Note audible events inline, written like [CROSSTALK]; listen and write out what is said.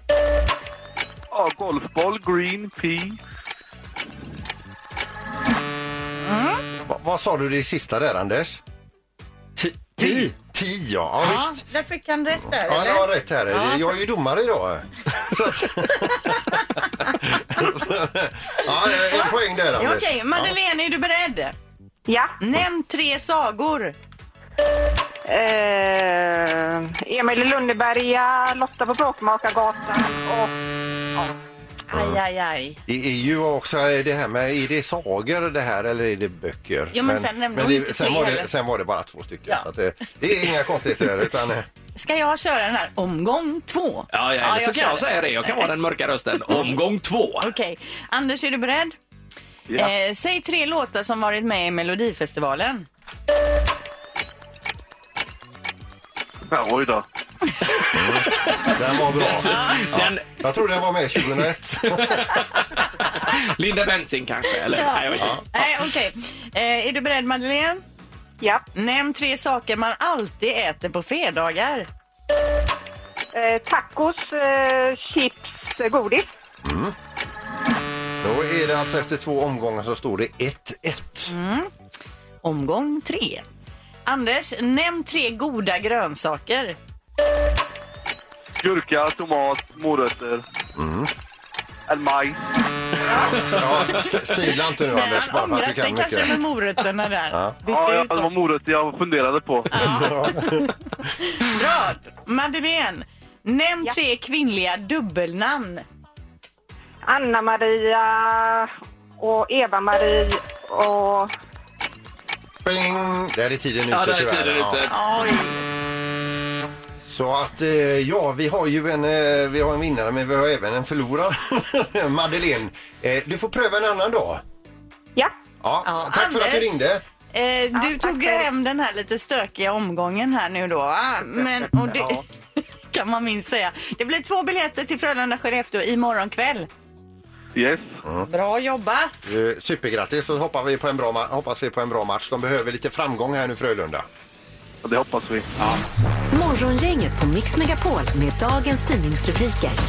ja golfboll, green, pea. Va- Vad sa du det sista där, Anders? Ti- Ti? Tio, ja, ja visst. Ja, därför kan rätt där, Ja, eller? jag har rätt här. Ja. Jag är ju domare idag. Så [LAUGHS] att... ja, det är en poäng där, Ja, Anders. Okej, Madeleine, är du beredd? Ja. Nämn tre sagor. Eh, Emil i Lönneberga, Lotta på Bråkmakargatan och... Aj, aj, aj. Det är ju också det här med, är det sagor det här eller är det böcker? Jo, men sen nämnde hon inte sen fler, var eller? det, sen var det bara två stycken. Ja. Så att det, det är inga konstigheter utan eh, Ska jag köra den här omgång två? Ja, ja, så kan kör jag den. säga det. Jag kan vara den mörka [LAUGHS] rösten. Omgång två. Okej, Anders, är du beredd? Ja. Eh, säg tre låtar som varit med i Melodifestivalen. Ja, oj då. den var bra. Den, Jag tror den var med 2001. Linda Bengtzing kanske? Eller? Ja. Nej, jag vet inte. Nej, okej. Eh, är du beredd, Madeleine? Ja. Nämn tre saker man alltid äter på fredagar. Eh, tacos, eh, chips, eh, godis. Då är det alltså efter två omgångar så står det 1-1. Mm. Omgång tre. Anders, nämn tre goda grönsaker. Gurka, tomat, morötter. Mm. En majs. Ja, st- stila inte nu Anders, bara för att du kan mycket. med morötterna där. Det Ja, är ja, ut det var dem. morötter jag funderade på. Bra! Madeleine, nämn Ja. tre kvinnliga dubbelnamn. Anna-Maria och Eva-Marie och... Bing! Där är tiden ute Ja, där är tyvärr. tiden Ja. ute. Oj. Så att eh, ja, vi har ju en, eh, vi har en vinnare men vi har även en förlorare. [LAUGHS] Madeleine, eh, du får pröva en annan dag. Ja. Ja, Ja, tack för att du Anders. ringde. Eh, du tack tog ju för- hem den här lite stökiga omgången här nu då. va? Men, och det, Ja. [LAUGHS] kan man minst säga. Det blir två biljetter till Frölunda-Skellefteå imorgon kväll. Yes. Bra jobbat! Eh, Supergrattis och hoppas vi, på en bra ma- hoppas vi på en bra match. De behöver lite framgång här nu Frölunda. Ja, Det hoppas vi. Morgongänget på Mix Megapol med dagens tidningsrubriker.